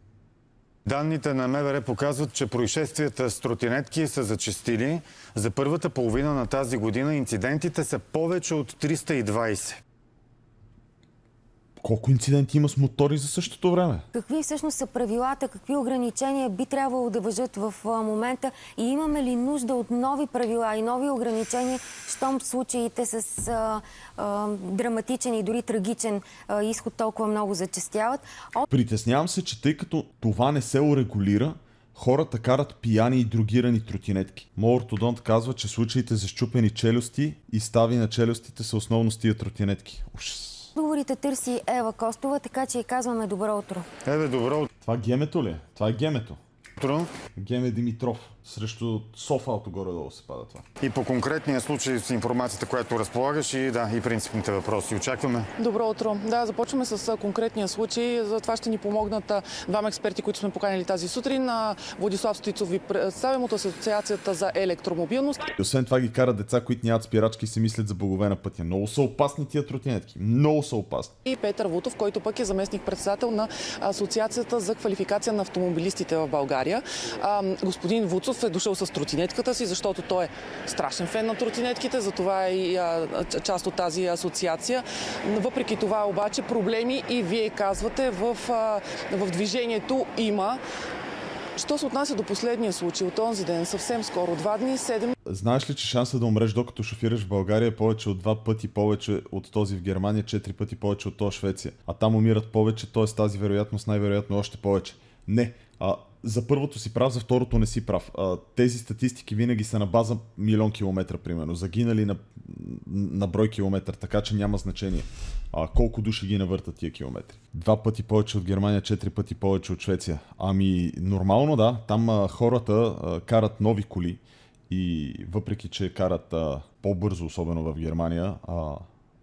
Данните на МВР показват, че происшествията с тротинетки са зачестили. За първата половина на тази година инцидентите са повече от 320. Колко инциденти има с мотори за същото време? Какви всъщност са правилата, какви ограничения би трябвало да въжат в момента и имаме ли нужда от нови правила и нови ограничения, щом случаите с а, а, драматичен и дори трагичен а, изход толкова много зачестяват? От... Притеснявам се, че тъй като това не се урегулира, хората карат пияни и другирани тротинетки. Моят ортодонт казва, че случаите за щупени челюсти и стави на челюстите са основно с тия тротинетки. Ужас. Отговорите търси Ева Костова, така че и казваме добро утро. Еве, добро Това гемето ли? Това е гемето. Утро. Геме Димитров. Срещу Софалто горе-долу се пада това. И по конкретния случай с информацията, която разполагаш и да, и принципните въпроси. Очакваме. Добро утро. Да, започваме с конкретния случай. За това ще ни помогнат двама експерти, които сме поканили тази сутрин. Владислав Стоицов ви представям от Асоциацията за електромобилност. И освен това ги карат деца, които нямат спирачки и се мислят за богове на пътя. Много са опасни тия тротинетки. Много са опасни. И Петър Вутов, който пък е заместник-председател на Асоциацията за квалификация на автомобилистите в България. А, господин Вуцов е дошъл с тротинетката си, защото той е страшен фен на тротинетките, затова е и а, част от тази асоциация. Въпреки това обаче проблеми и вие казвате в, а, в движението има. Що се отнася до последния случай от онзи ден, съвсем скоро, два дни, седем Знаеш ли, че шанса да умреш докато шофираш в България е повече от два пъти повече от този в Германия, четири пъти повече от този в Швеция. А там умират повече, т.е. тази вероятност най-вероятно още повече. Не. А, за първото си прав, за второто не си прав. Тези статистики винаги са на база милион километра, примерно. Загинали на, на брой километър, така че няма значение. Колко души ги навъртат тия километри? Два пъти повече от Германия, четири пъти повече от Швеция. Ами, нормално да, там хората карат нови коли и въпреки, че карат по-бързо, особено в Германия, а,